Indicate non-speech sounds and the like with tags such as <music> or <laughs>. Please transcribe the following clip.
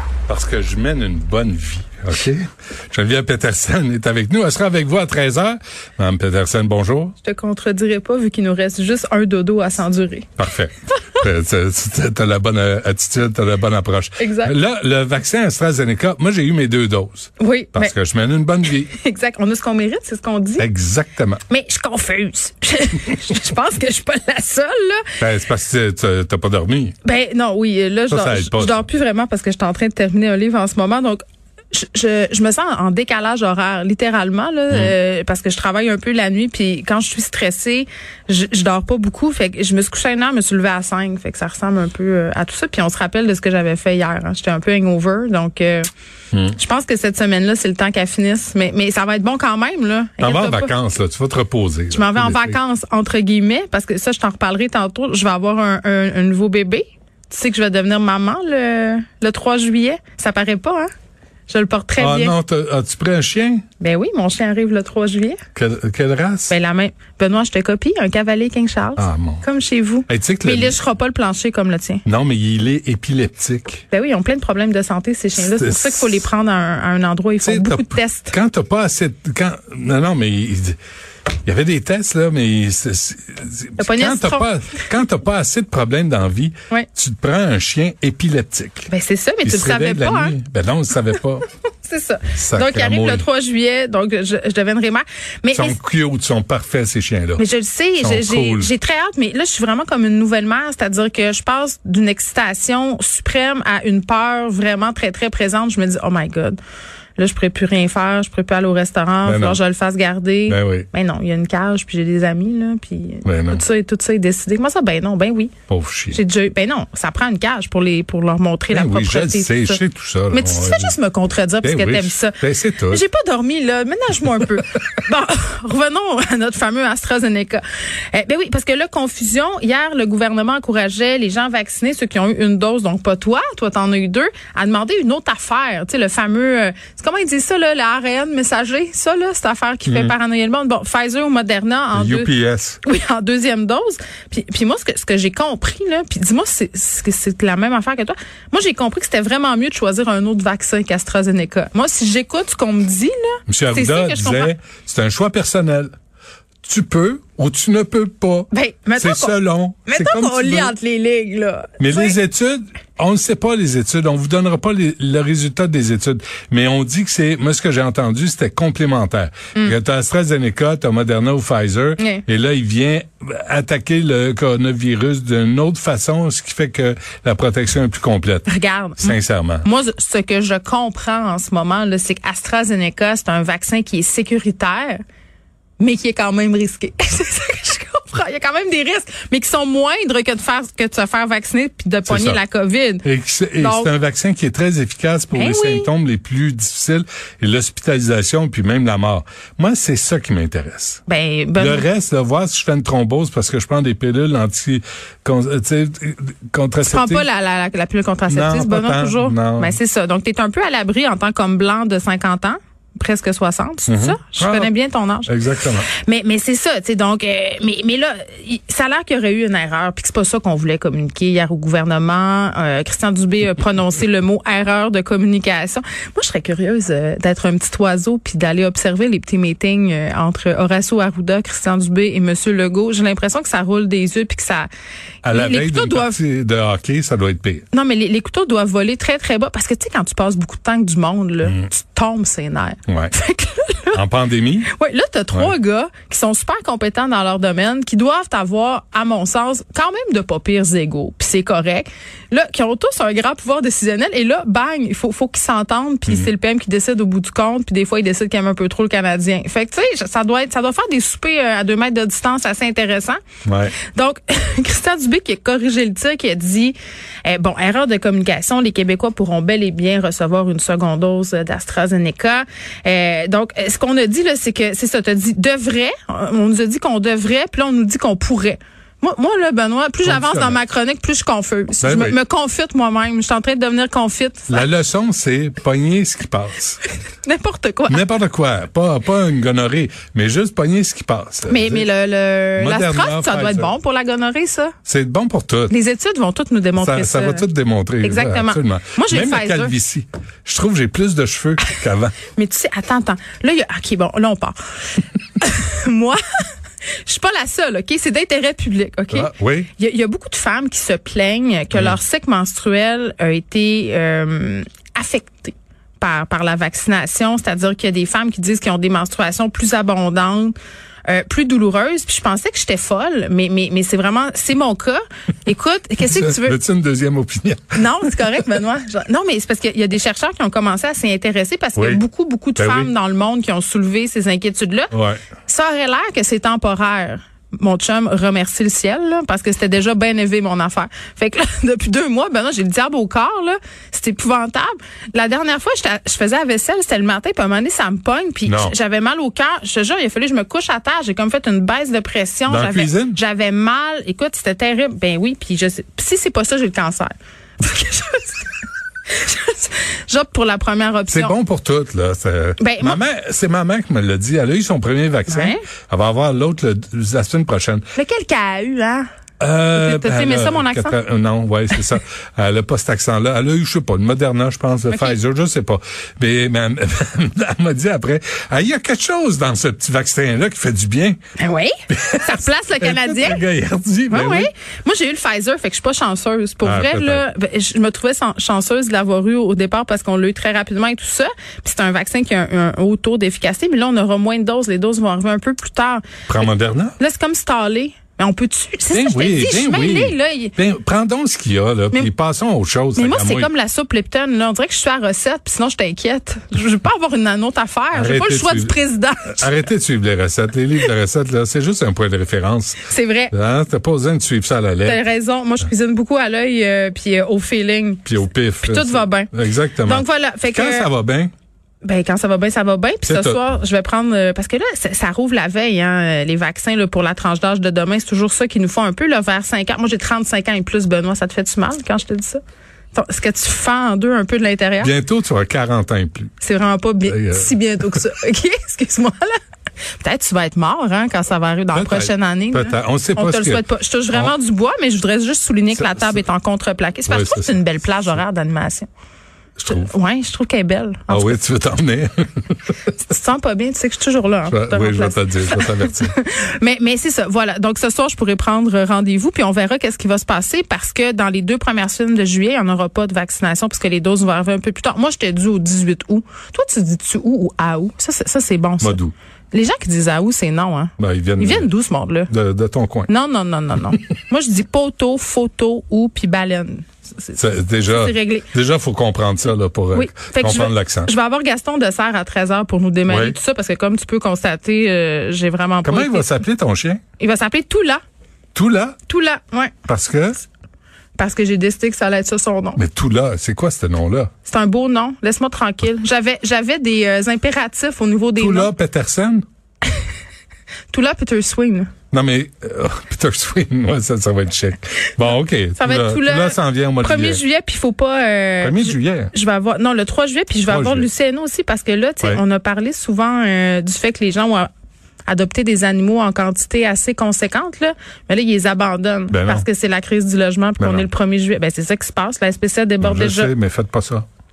parce que je mène une bonne vie. OK? Geneviève Peterson est avec nous. Elle sera avec vous à 13h. Madame Peterson, bonjour. Je te contredirai pas vu qu'il nous reste juste un dodo à s'endurer. <laughs> Parfait. Euh, t'as- t'as t'as la bonne euh, attitude, t'as la bonne approche. Exact. Là, le vaccin AstraZeneca, moi, j'ai eu mes deux doses. Oui, ben, Parce que je mène une bonne <laughs> vie. exact. On a ce qu'on mérite, c'est ce qu'on dit. Exactement. Mais je suis confuse. <laughs> je je pense que je suis pas la seule. Là. Ben, c'est parce que t'as- t'as pas dormi. Ben non, oui, là je, Ça, dors, ça aide je- pas, je ça. dors plus vraiment parce que je suis en train de terminer un livre en ce moment, donc. Je, je, je me sens en décalage horaire, littéralement, Mhm. là, euh, parce que je travaille un peu la nuit, puis quand je suis stressée, je, je dors pas beaucoup. Fait que je me suis couchée à une heure, je me suis levée à cinq. Fait que ça ressemble un peu euh, à tout ça. Puis on se rappelle de ce que j'avais fait hier. hein. J'étais un peu hangover. Donc euh, Mhm. je pense que cette semaine-là, c'est le temps qu'elle finisse. Mais, mais ça va être bon quand même, là. T'en vas en Inquiète-toi pas. vacances, là. Tu vas te reposer. Je m'en vais en vacances, entre guillemets, parce que ça, je t'en reparlerai tantôt. Je vais avoir un, un- un nouveau bébé. Tu sais que je vais devenir maman le, le 3 juillet. Ça paraît pas, hein? Je le porte très Ah bien. non, t'as- as-tu pris un chien? Ben oui, mon chien arrive le 3 juillet. Quelle, quelle race? Ben la même. Benoît, je te copie, un cavalier King Charles. Ah, mon. Comme chez vous. Hey, tu sais que Mais le- il léchera pas le plancher comme le tien. Non, mais il est épileptique. Ben oui, ils ont plein de problèmes de santé, ces chiens-là. C'est pour ça qu'il faut les prendre à un, à un endroit. Ils Tu sais, font beaucoup de t'as- tests. Quand t'as pas assez, de- quand non non mais il il y avait des tests là, mais c'est- c'est- pas une quand t'as astro- pas quand t'as pas assez de problèmes dans la vie, Ouais. tu te prends un chien épileptique. Ben c'est ça, mais Il tu le se réveille savais de la pas, hein? nuit. Ben non, on le savait <laughs> pas. C'est ça. Sacré donc, il arrive mouille. le 3 juillet, donc je, je deviendrai mère. Mais Ils sont cute, ils sont parfaits ces chiens là. Mais je le sais, Ils sont j'ai- j'ai cool. j'ai très hâte, mais là, je suis vraiment comme une nouvelle mère, c'est-à-dire que je passe d'une excitation suprême à une peur vraiment très, très présente. Je me dis, oh my God, là, je pourrais plus rien faire, je pourrais plus aller au restaurant, Ben falloir non. que je le fasse garder. Ben oui. Ben non, il y a une cage, puis j'ai des amis, là, puis Ben non. tout, ça, tout ça est décidé. Moi, ça, ben non, ben oui. Pauvre chien. J'ai déjà eu- Ben non, ça prend une cage pour, les, pour leur montrer Ben la oui, je propreté. le sais, je tout ça. sais tout ça. là. Mais tu fais juste me contredire Ben parce que oui. t'aimes ça. Ben, c'est tout. J'ai pas dormi, là. Ménage-moi un <laughs> peu. bon, <laughs> revenons à notre fameux AstraZeneca. Eh, ben oui, parce que là, confusion. Hier, le gouvernement encourageait les gens vaccinés, ceux qui ont eu une dose, donc pas toi, toi t'en as eu deux, à demander une autre affaire. Tu sais, le fameux, euh, c'est comment ils disent ça, là, le ARN messager? Ça, là, cette affaire qui Hmm. fait paranoïer le monde. Bon, Pfizer ou Moderna en deux. UPS. <laughs> Oui, en deuxième dose. Puis, puis moi, ce que, ce que j'ai compris, là, puis dis-moi si c'est- si c'est c'est la même affaire que toi. Moi, j'ai compris que c'était vraiment mieux de choisir un autre vaccin qu'AstraZeneca. Moi, si j'écoute ce qu'on me dit, là, Monsieur c'est ça Arruda que je comprends. disait, c'est un choix personnel. Tu peux ou tu ne peux pas. Ben, mettons c'est qu'on- selon. C'est Mettons comme qu'on tu lit veux. entre les lignes, là. Mais Tu sais, les études, on ne sait pas les études, on vous donnera pas les- le résultat des études, mais on dit que c'est, moi ce que j'ai entendu, c'était complémentaire. Mm. Que T'as AstraZeneca, t'as Moderna ou Pfizer, Ouais. et là il vient attaquer le coronavirus d'une autre façon, ce qui fait que la protection est plus complète. Regarde. Sincèrement. Moi, ce que je comprends en ce moment, là, c'est qu'AstraZeneca, c'est un vaccin qui est sécuritaire, mais qui est quand même risqué. <laughs> c'est ça que je comprends. Il y a quand même des risques, mais qui sont moindres que de faire que de se faire vacciner puis de pogner ça. la COVID. Et que c'est et Donc- c'est un vaccin qui est très efficace pour Ben les oui. symptômes les plus difficiles et l'hospitalisation puis même la mort. Moi, c'est ça qui m'intéresse. Le Ben, bonne- reste, de voir si je fais une thrombose parce que je prends des pilules anti con- euh, tu sais, euh, Tu prends contraceptives. pas la, la, la, la pilule Non, contraceptive, pas Benoît, tant, toujours. non. Ben, c'est ça. Donc, tu es un peu à l'abri en tant qu'homme blanc de 50 ans, presque 60, c'est ça? Je Ah. connais bien ton âge. Exactement. Mais, mais c'est ça, tu sais, donc, euh, mais, mais là, il- ça a l'air qu'il y aurait eu une erreur, puis que c'est pas ça qu'on voulait communiquer hier au gouvernement. Euh, Christian Dubé a prononcé le mot erreur de communication. Moi, je serais curieuse euh, d'être un petit oiseau puis d'aller observer les petits meetings euh, entre Horacio Arruda, Christian Dubé et Monsieur Legault. J'ai l'impression que ça roule des yeux puis que ça. À la les veille couteaux d'une doivent partie de hockey, ça doit être pire. non, mais les, les couteaux doivent voler très, très bas. Parce que, tu sais, quand tu passes beaucoup de temps avec du monde, là, tu tombes ses nerfs. <laughs> Ouais. Fait que là, en pandémie, ouais, là, t'as trois gars qui sont super compétents dans leur domaine, qui doivent avoir, à mon sens, quand même de pas pires égaux, puis c'est correct. Là, qui ont tous un grand pouvoir décisionnel, et là, bang, il faut, faut qu'ils s'entendent, puis c'est le PM qui décide au bout du compte, puis des fois, il décide qu'il aime un peu trop le Canadien. Fait que, tu sais, ça doit être, ça doit faire des soupers euh, à deux mètres de distance assez intéressants. ouais. Donc, <laughs> Christian Dubé qui a corrigé le tir, qui a dit, eh, bon, erreur de communication, les Québécois pourront bel et bien recevoir une seconde dose euh, d'AstraZeneca. Euh, donc, euh, ce qu'on a dit, là, c'est que, c'est ça, t'as dit devrait, on nous a dit qu'on devrait, puis là, on nous dit qu'on pourrait. Moi, moi là, Benoît, plus On j'avance dit dans correct. ma chronique, plus je confuse. Ben je me- oui. me confite moi-même. Je suis en train de devenir confite. Ça- La leçon, c'est pogner ce qui passe. <laughs> N'importe quoi. N'importe quoi. Pas, pas une gonorrhée, mais juste pogner ce qui passe. Mais, mais le, le, la Moderna, strate, ça doit être Pfizer. bon pour la gonorrhée, ça. C'est bon pour tout. Les études vont toutes nous démontrer Ça, ça. ça va tout démontrer. Exactement. Ouais, absolument. Moi, j'ai Même la Pfizer. calvitie. Je trouve que j'ai plus de cheveux <laughs> qu'avant. Mais tu sais, attends, attends. Là, il y a, OK, bon, là, on part. <laughs> Moi, je suis pas la seule, OK? C'est d'intérêt public, OK? Ah, oui. Il y, a- il y a beaucoup de femmes qui se plaignent que leur cycle menstruel a été euh, affecté par, par la vaccination, c'est-à-dire qu'il y a des femmes qui disent qu'ils ont des menstruations plus abondantes. euh, plus douloureuses. puis je pensais que j'étais folle, mais mais mais c'est vraiment c'est mon cas. Écoute, qu'est-ce que tu veux Veux-tu une deuxième opinion? Non, c'est correct, Benoît. Je- Non, mais c'est parce qu'il y a des chercheurs qui ont commencé à s'y intéresser parce qu'il y a Oui. beaucoup, beaucoup de Ben femmes oui. dans le monde qui ont soulevé ces inquiétudes-là. Ouais. Ça aurait l'air que c'est temporaire. Mon chum remercie le ciel là, parce que c'était déjà bien élevé mon affaire. Fait que là, <laughs> depuis deux mois, ben là, j'ai le diable au corps là. C'est épouvantable. La dernière fois, j'étais à- je faisais la vaisselle, c'était le matin, puis à un moment donné, ça me pogne, puis Non. j'avais mal au cœur. Je te jure, il a fallu que je me couche à terre. J'ai comme fait une baisse de pression. Dans la J'avais- cuisine? J'avais mal. Écoute, c'était terrible. Ben oui, puis je sais. puis si c'est pas ça, j'ai le cancer. Fait que <laughs> je- J'opte pour la première option. C'est bon pour toutes, là. C'est- Ben, moi- maman, c'est maman qui me l'a dit. Elle a eu son premier vaccin. Ouais. Elle va avoir l'autre le- la semaine prochaine. Lequel qu'a eu, hein? Euh, T'as- t'as elle aimé a- ça, mon accent? quatre- euh, non, ouais, c'est <laughs> ça. elle a pas cet accent-là. Elle a eu, je sais pas, une Moderna, je pense, le Ok. Pfizer, je sais pas. Mais, mais elle <laughs> elle m'a dit après, Ah, il y a quelque chose dans ce petit vaccin-là qui fait du bien. Ben oui. Ça replace le <laughs> Canadien. Le gars est hardi, Oui, ben oui. oui. Moi, j'ai eu le Pfizer, fait que je suis pas chanceuse. Pour Ah, vrai, peut-être. là, ben, je me trouvais chan- chanceuse de l'avoir eu au départ parce qu'on l'a eu très rapidement et tout ça. Puis c'est un vaccin qui a un, un haut taux d'efficacité, mais là, on aura moins de doses. Les doses vont arriver un peu plus tard. Prends Moderna. Là, c'est comme stallé. Mais on peut-tu? C'est ça Ben que je te dis, je suis ben mêlée, là. Il- Ben, prends donc ce qu'il y a, là, Mais- puis passons à autre chose. Mais moi, c'est Sagamouille. comme la soupe Lipton. Là. On dirait que je suis à recette, puis sinon, je t'inquiète. Je veux pas avoir une, une autre affaire. J'ai pas le Arrêtez Ah. choix de du suivre. président. Arrêtez de suivre les recettes. Les livres de recettes, là, c'est juste un point de référence. <laughs> C'est vrai. Hein, T'as pas besoin de suivre ça à la T'as lettre, raison. Moi, je cuisine beaucoup à l'œil euh, puis euh, au feeling. puis au pif. Puis tout va bien. Exactement. Donc voilà. Fait que, Quand ça va bien, Ben quand ça va bien, ça va bien. Puis C'est ce tout. soir, je vais prendre euh, parce que là, ça, ça rouvre la veille, hein, euh, les vaccins là, pour la tranche d'âge de demain. C'est toujours ça qui nous font un peu là, vers 5 ans. Moi, j'ai 35 ans et plus, Benoît. Ça te fait du mal quand je te dis ça? Ton- Est-ce que tu fends en deux un peu de l'intérieur? bientôt, tu auras 40 ans et plus. C'est vraiment pas bi- Euh, si bientôt que ça. <laughs> OK, excuse-moi là. Peut-être tu vas être mort hein, quand ça va arriver dans la Peut-être. prochaine année. là. Peut-être. On ne sait On pas te ce le que- souhaite pas. Je touche vraiment du bois, mais je voudrais juste souligner que Ça- la table est en contreplaqué. C'est parce Ouais, que je trouve que c'est c'est une belle plage horaire d'animation. je trouve. Oui, je trouve qu'elle est belle. En Ah tout oui, tu veux t'emmener? cas, tu te sens pas bien, tu sais que je suis toujours là. hein, pour te oui, je vais remplacer. <laughs> te le dire, je vais t'avertir. Mais, mais c'est ça, voilà. Donc ce soir, je pourrais prendre euh, rendez-vous, puis on verra qu'est-ce qui va se passer parce que dans les deux premières semaines de juillet, il n'y en aura pas de vaccination parce que les doses vont arriver un peu plus tard. Moi, je t'ai dit au 18 août. Toi, tu dis-tu août ou à août? Ça, c'est, ça, c'est bon, ça. Moi, d'où? Les gens qui disent à août, c'est non, hein. Ben, ils viennent, Ils viennent d'où, ce monde-là? De, de ton coin. Non, non, non, <laughs> non, non. Moi, je dis poteau, photo ou puis baleine. C'est- c'est- C'est- déjà, c'est réglé. déjà, faut comprendre ça, là, pour euh, Oui. Fait que je comprendre vais, l'accent. je vais avoir Gaston de Serre à 13h pour nous démêler Oui. tout ça parce que comme tu peux constater, euh, j'ai vraiment pas Comment il été- va s'appeler ton chien? Il va s'appeler Toula. Tout là? Toula, ouais. Parce que, Parce que j'ai décidé que ça allait être ça son nom. mais tout là, c'est quoi ce nom-là? C'est un beau nom. Laisse-moi tranquille. J'avais j'avais des euh, impératifs au niveau des Tout là, noms. Peterson? Toula Peter Swing. Non, mais euh, <laughs> Peter Swing, moi, ça, ça va être chic. Bon, OK. Ça va être tout là. Là, ça en vient au mois de 1er juillet. juillet, puis il faut pas... euh, 1er je- juillet. Je vais avoir non le 3 juillet puis je vais 3 avoir juillet. Luciano aussi parce que là tu sais Ouais. on a parlé souvent euh, du fait que les gens ont a- adopté des animaux en quantité assez conséquente là mais là ils les abandonnent Ben non. parce que c'est la crise du logement puis Ben qu'on non. est le 1er juillet ben c'est ça qui se passe la SPCA Non, déborde je déjà sais, mais faites pas ça.